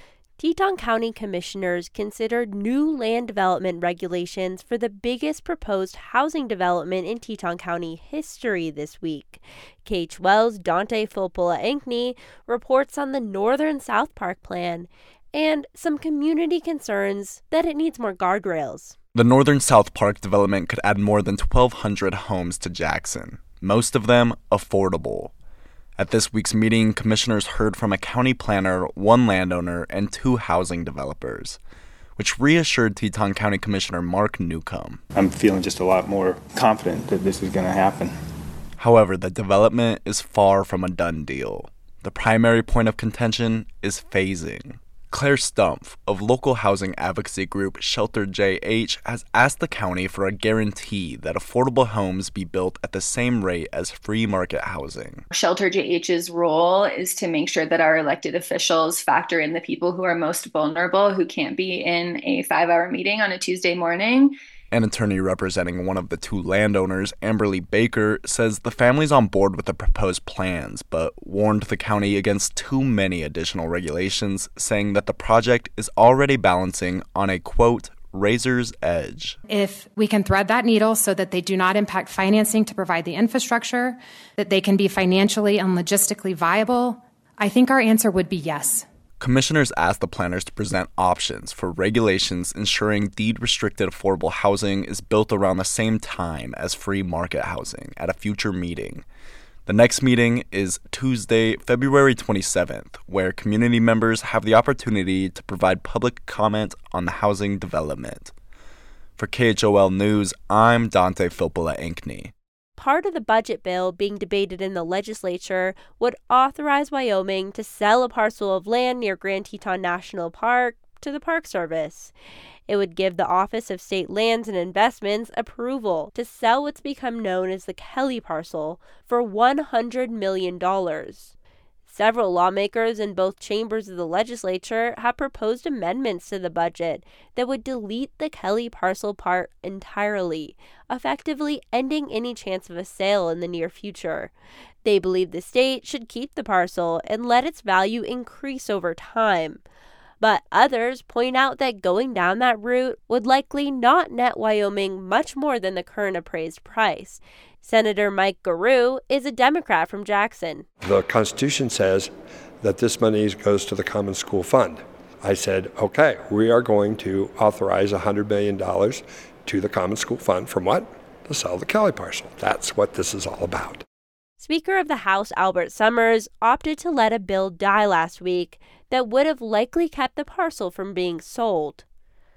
Teton County commissioners considered new land development regulations for the biggest proposed housing development in Teton County history this week. KHOL's Dante Filpula Ankney reports on the Northern South Park plan and some community concerns that it needs more guardrails. The Northern South Park development could add more than 1,200 homes to Jackson, most of them affordable. At this week's meeting, commissioners heard from a county planner, one landowner, and two housing developers, which reassured Teton County Commissioner Mark Newcomb. I'm feeling just a lot more confident that this is going to happen. However, the development is far from a done deal. The primary point of contention is phasing. Claire Stumpf of local housing advocacy group Shelter JH has asked the county for a guarantee that affordable homes be built at the same rate as free market housing. Shelter JH's role is to make sure that our elected officials factor in the people who are most vulnerable, who can't be in a five hour meeting on a Tuesday morning, an attorney representing one of the two landowners, Amberly Baker, says the family's on board with the proposed plans, but warned the county against too many additional regulations, saying that the project is already balancing on a quote, razor's edge. If we can thread that needle so that they do not impact financing to provide the infrastructure, that they can be financially and logistically viable, I think our answer would be yes. Commissioners asked the planners to present options for regulations ensuring deed restricted affordable housing is built around the same time as free market housing at a future meeting. The next meeting is Tuesday, February 27th, where community members have the opportunity to provide public comment on the housing development. For KHOL News, I'm Dante Filpula Ankney part of the budget bill being debated in the legislature would authorize Wyoming to sell a parcel of land near Grand Teton National Park to the Park Service. It would give the Office of State Lands and Investments approval to sell what's become known as the Kelly parcel for $100 million. Several lawmakers in both chambers of the legislature have proposed amendments to the budget that would delete the Kelly parcel part entirely, effectively ending any chance of a sale in the near future. They believe the state should keep the parcel and let its value increase over time. But others point out that going down that route would likely not net Wyoming much more than the current appraised price. Senator Mike Gierau is a Democrat from Jackson. The Constitution says that this money goes to the Common School Fund. I said, okay, we are going to authorize $100 million to the Common School Fund from what? To sell the Kelly parcel. That's what this is all about. Speaker of the House Albert Sommers opted to let a bill die last week that would have likely kept the parcel from being sold.